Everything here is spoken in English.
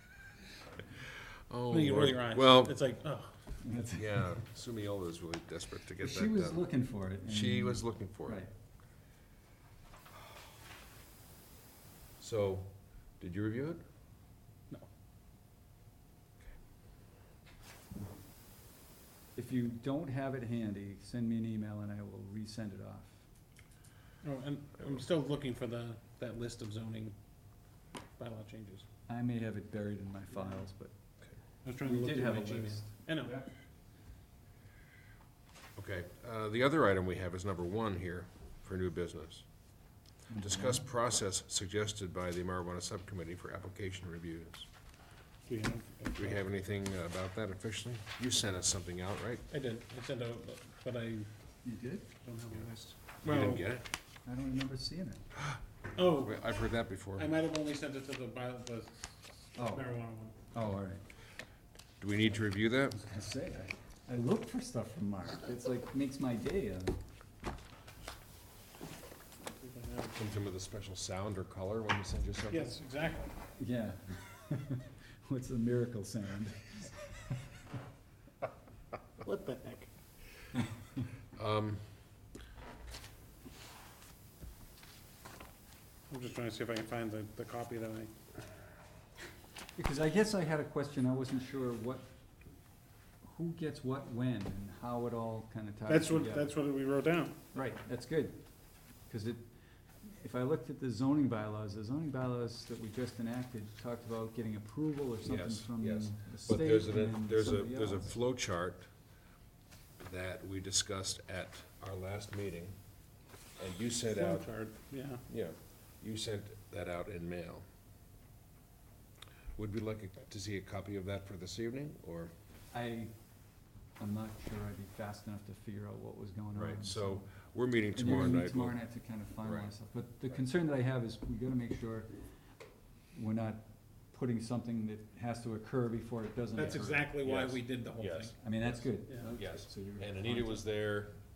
Oh, Make it Lord. really rhyme. Well, It's like, oh, That's- yeah, Sumiola is really desperate to get She that was done. looking for it. and- She was looking for it. Right. So, did you review it? no. If you don't have it handy, send me an email and I will resend it off. No, I'm, Oh, I'm still looking for the, that list of zoning bylaw changes. I may have it buried in my files, but I was trying to we look did through have my a Gmail. list. I know, Okay, uh, the other item we have is number one here for new business. Discuss process suggested by the marijuana subcommittee for application reviews. do you have? Do we have anything about that officially? You sent us something out, right? I did, I sent out, but- but I You did? don't have a list. You didn't Well, get it? I don't remember seeing it. oh, Well, I've heard that before. I might have only sent it to the bio, the Oh, marijuana one. oh, all right. Do we need to review that? I say, I, I look for stuff from Mark. It's like, makes my day. uh, Something with a special sound or color when we send you something? Yes, exactly. Yeah. What's the miracle sound? What the heck? Um, I'm just trying to see if I can find the, the copy that I, Because I guess I had a question, I wasn't sure what, who gets what when and how it all kind of ties that's together. what, that's what we wrote down. Right, that's good, because it, if I looked at the zoning bylaws, the zoning bylaws that we just enacted talked about getting approval or something Yes, from the yes. state But there's and a, then there's a, somebody there's a else. flow chart that we discussed at our last meeting, and you sent Flow out, chart, Yeah, yeah, you sent that out in mail. Would we like to see a copy of that for this evening, or? I, I'm not sure I'd be fast enough to figure out what was going on. Right, so, we're meeting And you're tomorrow gonna meet night. Tomorrow We'll- night to kind of Right. finalize stuff, but the Right. concern that I have is we gotta make sure we're not putting something that has to occur before it doesn't occur. that's exactly why Yes, we did the whole thing. yes. I mean, that's good. Yeah. Okay, Yes. so you're And Anita on was there,